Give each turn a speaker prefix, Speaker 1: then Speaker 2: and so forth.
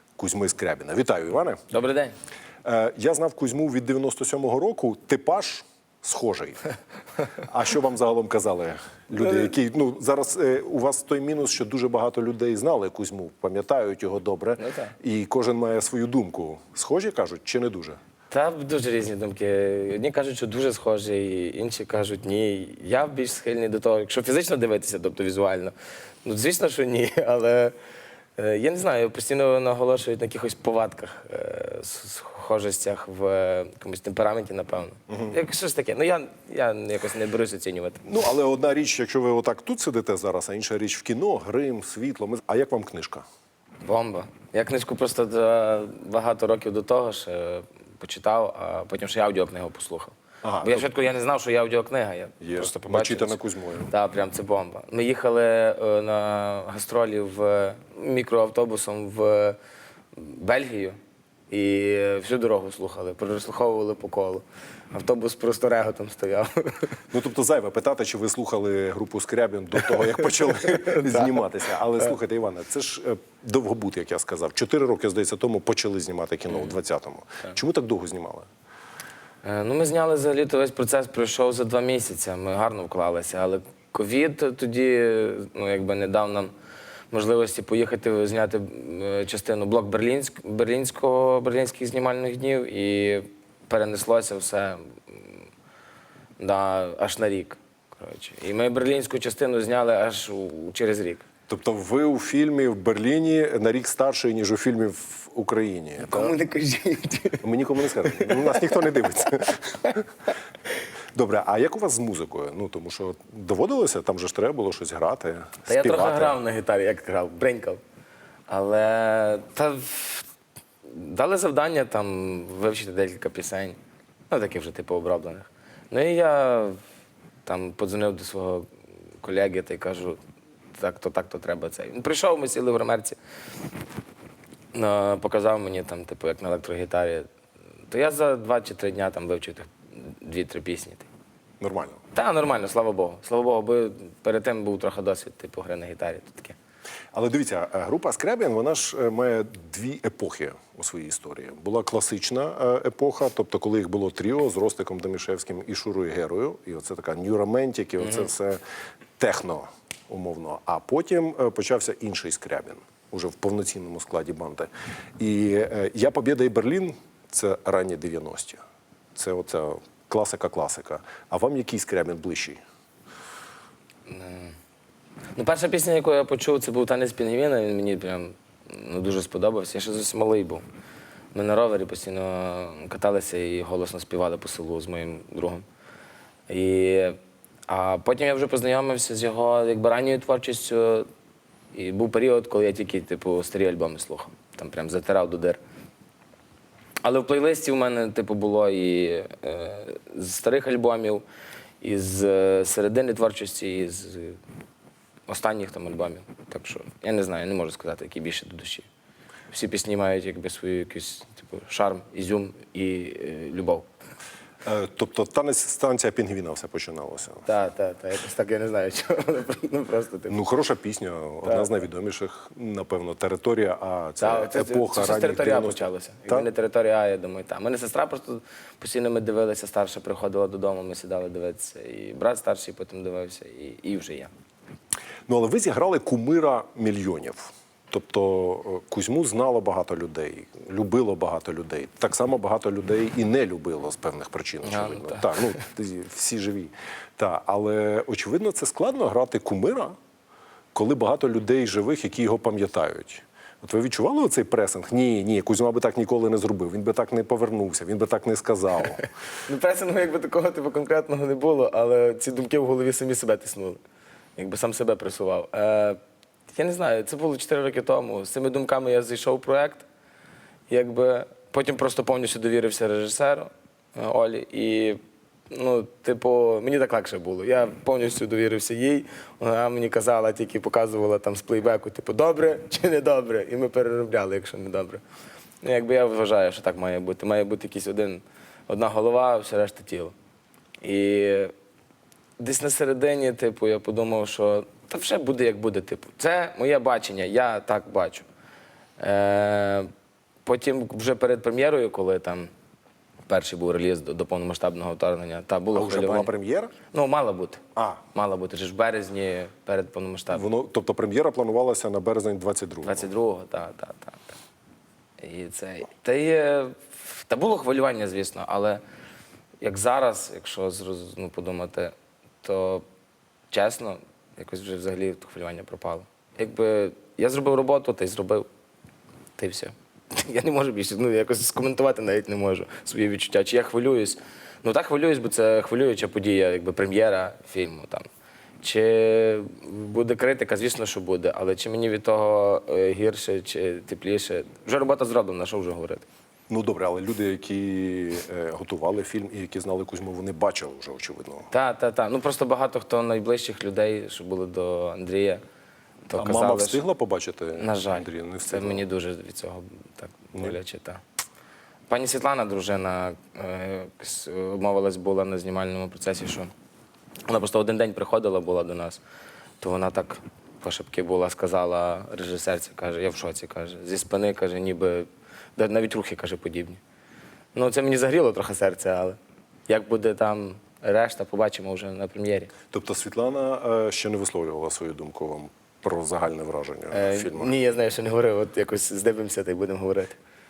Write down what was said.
Speaker 1: Кузьми Скрябіна. Вітаю, Іване.
Speaker 2: Добрий день.
Speaker 1: Е, я знав Кузьму від 97-го року. Типаж схожий. А що вам загалом казали люди, які ну зараз е, у вас той мінус, що дуже багато людей знали Кузьму, пам'ятають його добре,
Speaker 2: Ну, так.
Speaker 1: і кожен має свою думку. Схожі кажуть, чи не дуже?
Speaker 2: Та дуже різні думки. Одні кажуть, що дуже схожий, інші кажуть ні. Я більш схильний до того, якщо фізично дивитися, тобто візуально. Ну, звісно, що ні, але е, я не знаю, постійно наголошують на якихось повадках, е, с- схожостях в е, якомусь темпераменті, напевно. Як щось таке. Ну я, я якось не берусь оцінювати.
Speaker 1: Ну але одна річ, якщо ви отак тут сидите зараз, а інша річ в кіно, грим, світло. Ми- А як вам книжка?
Speaker 2: Бомба. Я книжку просто за багато років до того ж е, почитав, а потім ще аудіокнигу послухав.
Speaker 1: Ага,
Speaker 2: Бо я
Speaker 1: тоб-
Speaker 2: спочатку я не знав, що є аудіокнига. Я
Speaker 1: Є.
Speaker 2: просто побачив.
Speaker 1: Начитана
Speaker 2: це.
Speaker 1: Кузьмою.
Speaker 2: Так, прям це бомба. Ми їхали е, на гастролі в мікроавтобусом в Бельгію і всю дорогу слухали, переслуховували по колу. Автобус просто реготом стояв.
Speaker 1: Ну тобто зайве питати, чи ви слухали групу Скрябін до того, як почали зніматися. Але слухайте, Іване, це ж е, довгобут, як я сказав. Чотири роки, здається, тому почали знімати кіно у 20-му. Чому так довго знімали?
Speaker 2: Е, Ну, ми зняли взагалі то весь процес пройшов за два місяці. Ми гарно вклалися, але ковід тоді ну, якби не дав нам можливості поїхати зняти е, частину блок Берлінськ, берлінського берлінських знімальних днів і перенеслося все да, аж на рік. Коротше. І ми берлінську частину зняли аж у- через рік.
Speaker 1: Тобто, ви у фільмі в Берліні на рік старший, ніж у фільмі в Україні.
Speaker 2: Кому не кажіть.
Speaker 1: Ми нікому не скажемо. Ну, Нас ніхто не дивиться. Добре, а як у вас з музикою? Ну тому що доводилося, там же ж треба було щось грати.
Speaker 2: Та я трохи грав на гітарі, як грав, бренькав. Але та, дали завдання там вивчити декілька пісень, ну таких вже типу оброблених. Ну і я там подзвонив до свого колеги та й кажу, так то, так то треба це. Він прийшов, ми сіли в гримерці, е, показав мені там, типу, як на електрогітарі. То я за два чи три дня там вивчив дві-три пісні.
Speaker 1: Нормально.
Speaker 2: Та нормально, слава Богу. Слава Богу, бо перед тим був трохи досвід, типу, гри на гітарі. То таке.
Speaker 1: Але дивіться, е, група Скрябін, вона ж е, має дві епохи у своїй історії. Була класична е, епоха, тобто, коли їх було тріо з Ростиком Домішевським і Шурою Герою. І оце така Romantic, і оце все техно, умовно. А потім почався інший Скрябін, уже в повноцінному складі банди. І Я Побєда і Берлін це ранні 90-ті. Це оця класика-класика. А вам який Скрябін ближчий?
Speaker 2: Ну, перша пісня, яку я почув, це був танець пінгвіна. Він мені прям ну, дуже сподобався. Я ще зовсім малий був. Ми на ровері постійно каталися і голосно співали по селу з моїм другом. І, а потім я вже познайомився з його якби ранньою творчістю. І був період, коли я тільки типу, старі альбоми слухав. Там прям затирав до дир. Але в плейлисті у мене, типу, було і е, з старих альбомів, і з е, середини творчості, і з останніх там альбомів. Так що я не знаю, не можу сказати, які більше до душі. Всі пісні мають якби свою якийсь типу, шарм, ізюм і е, любов.
Speaker 1: Е, Тобто танець станція пінгвіна все починалося.
Speaker 2: Так, так, так. Якось так я не знаю, чого. Ну просто типу.
Speaker 1: Ну, хороша пісня, одна
Speaker 2: Так,
Speaker 1: з найвідоміших, напевно, територія, а це
Speaker 2: Та, це,
Speaker 1: епоха
Speaker 2: це, це,
Speaker 1: ранніх
Speaker 2: територія
Speaker 1: 90-х.
Speaker 2: почалося. Якби не територія, А, я думаю, так. Мене сестра просто постійно ми дивилися, старша приходила додому, ми сідали дивитися. І брат старший потім дивився, і, і вже я.
Speaker 1: Ну, але ви зіграли кумира мільйонів. Тобто е, Кузьму знало багато людей, любило багато людей. Так само багато людей і не любило з певних причин.
Speaker 2: А,
Speaker 1: Очевидно.
Speaker 2: так.
Speaker 1: Так, ну всі живі. Так, але очевидно, це складно грати кумира, коли багато людей живих, які його пам'ятають. От ви відчували оцей пресинг? Ні, ні, Кузьма би так ніколи не зробив. Він би так не повернувся, він би так не сказав.
Speaker 2: Ну, пресингу якби такого типу конкретного не було, але ці думки в голові самі себе тиснули. Якби сам себе пресував. Е, я не знаю, це було 4 роки тому. З цими думками я зайшов в проект. Якби потім просто повністю довірився режисеру е, Олі. І, ну, типу, мені так легше було. Я повністю довірився їй. Вона мені казала, тільки показувала там з плейбеку, типу, добре чи не добре. І ми переробляли, якщо не добре. Ну, якби я вважаю, що так має бути. Має бути якийсь один, одна голова, все решта тіло. І десь на середині, типу, я подумав, що та все буде як буде. Типу, це моє бачення, я так бачу. Е, потім, вже перед прем'єрою, коли там перший був реліз до, до повномасштабного вторгнення, та було
Speaker 1: А вже
Speaker 2: хвилювання.
Speaker 1: була прем'єра?
Speaker 2: Ну, мала бути.
Speaker 1: А.
Speaker 2: Мала бути. Ж в березні перед повномасштабним.
Speaker 1: Воно, тобто прем'єра планувалася на березень 22-го.
Speaker 2: 22-го, так, так, так. Та. І це. Та, є, та було хвилювання, звісно, але як зараз, якщо зроз- ну, подумати, то чесно, якось вже взагалі хвилювання пропало. Якби я зробив роботу, й зробив. Й все. Я не можу більше, ну якось скоментувати навіть не можу свої відчуття. Чи я хвилююсь? Ну так хвилююсь, бо це хвилююча подія, якби прем'єра фільму там. Чи буде критика, звісно, що буде, але чи мені від того е, гірше чи тепліше? Вже робота зроблена, що вже говорити?
Speaker 1: Ну добре, але люди, які е, готували фільм і які знали Кузьму, вони бачили вже очевидно.
Speaker 2: Та, та, та. Ну просто багато хто найближчих людей, що були до Андрія, то
Speaker 1: а
Speaker 2: казали,
Speaker 1: мама
Speaker 2: що-
Speaker 1: встигла побачити?
Speaker 2: На жаль,
Speaker 1: Андрія? Не встигла.
Speaker 2: це мені дуже від цього так боляче. Та. Пані Світлана, дружина, е, обмовилась була на знімальному процесі, що вона просто один день приходила була до нас, то вона так пошепки була, сказала режисерці, каже, я в шоці, каже, зі спини, каже, ніби навіть рухи каже, подібні. Ну, це мені загріло трохи серце, але як буде там решта, побачимо вже на прем'єрі.
Speaker 1: Тобто Світлана е, ще не висловлювала свою думку вам про загальне враження
Speaker 2: Е,
Speaker 1: фільму.
Speaker 2: ні, я знаю, що не говорив, от якось здивимося та й будемо говорити.